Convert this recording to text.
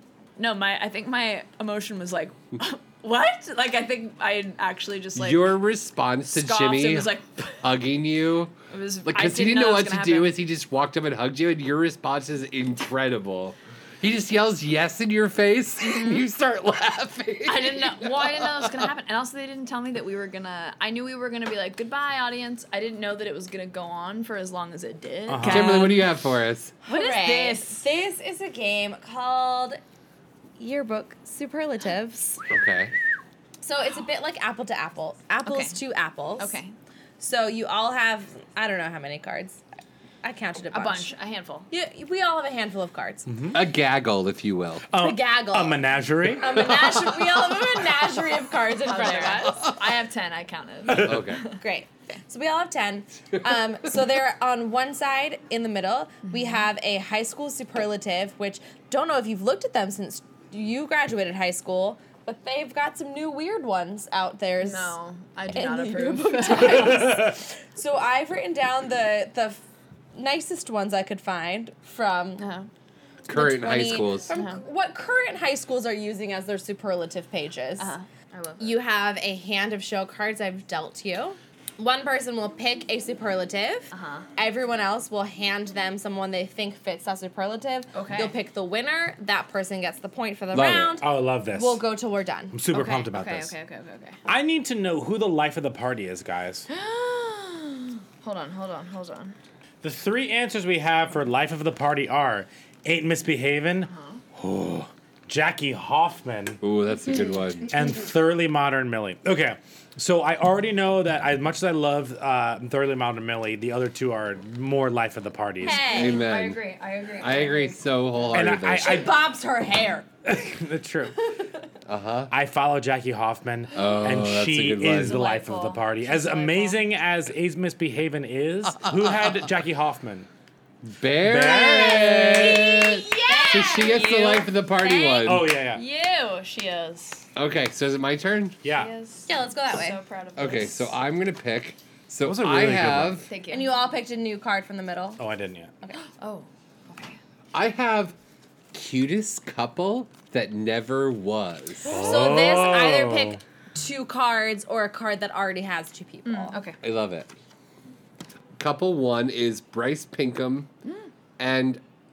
No, my I think my emotion was like, what? Like I think I actually just like your response to scoffed Jimmy and was like, hugging you. It was- like I because he didn't didn't know know it what was to gonna do happen. is he just walked up and hugged you and your response is incredible. He just yells yes in your face and you Mm-hmm. start laughing. I didn't know. Well, I didn't know it was gonna happen, and also they didn't tell me that we were gonna. I knew we were gonna be like goodbye, audience. I didn't know that it was gonna go on for as long as it did. Uh-huh. Kimberly, what do you have for us? What is Alright, this? This is a game called Yearbook Superlatives. Okay. So it's a bit like apple to apple, apples Okay. to apples. Okay. So you all have I don't know how many cards. I counted a A bunch. bunch, a handful. You, we all have a handful of cards. A gaggle, if you will. A gaggle. Mm-hmm. A menagerie. Um, A menagerie. we all have a menagerie of cards in front of us. I have ten. I counted. okay. Great. So we all have 10. Um, so they're on one side in the middle. Mm-hmm. We have a high school superlative, which don't know if you've looked at them since you graduated high school, but they've got some new weird ones out there. No, I do in not the approve. yearbook times. so I've written down the the f- nicest ones I could find from Uh-huh. the Current high 20 schools. From c- what current high schools are using as their superlative pages. Uh-huh. I love You have a hand of show cards I've dealt you. One person will pick a superlative. Uh-huh. Everyone else will hand them someone they think fits that superlative. Okay. You'll pick the winner. That person gets the point for the Love it. round. Oh, I love this. We'll go till we're done. I'm super pumped about okay, this. Okay, okay, okay, okay. I need to know who the life of the party is, guys. hold on, hold on, hold on. The three answers we have for life of the party are ain't misbehaving, Uh-huh. oh, Jackie Hoffman, Ooh, that's a good one. and thoroughly modern Millie. Okay, so I already know that as much as I love uh, thoroughly modern Millie, the other two are more life of the parties. Amen. I agree. I agree so wholeheartedly. And I- I- bobs her hair. That's true. uh huh. I follow Jackie Hoffman, Oh, and that's a she good one. is the life of the party. As amazing as A's Misbehavin' is, who had Jackie Hoffman? Barrett. So she gets the You life of the party one. Oh, yeah, yeah. You, she is. Okay, so is it my turn? She is. Yeah, let's go that way. So proud of Okay, us. so I'm gonna pick. So was a I really good one. have Thank you. And you all picked a new card from the middle. Oh, I didn't yet. oh. I have cutest couple that never was. Oh. So this either pick two cards or a card that already has two people. Mm, okay. I love it. Couple one is Bryce Pinkham Mm. and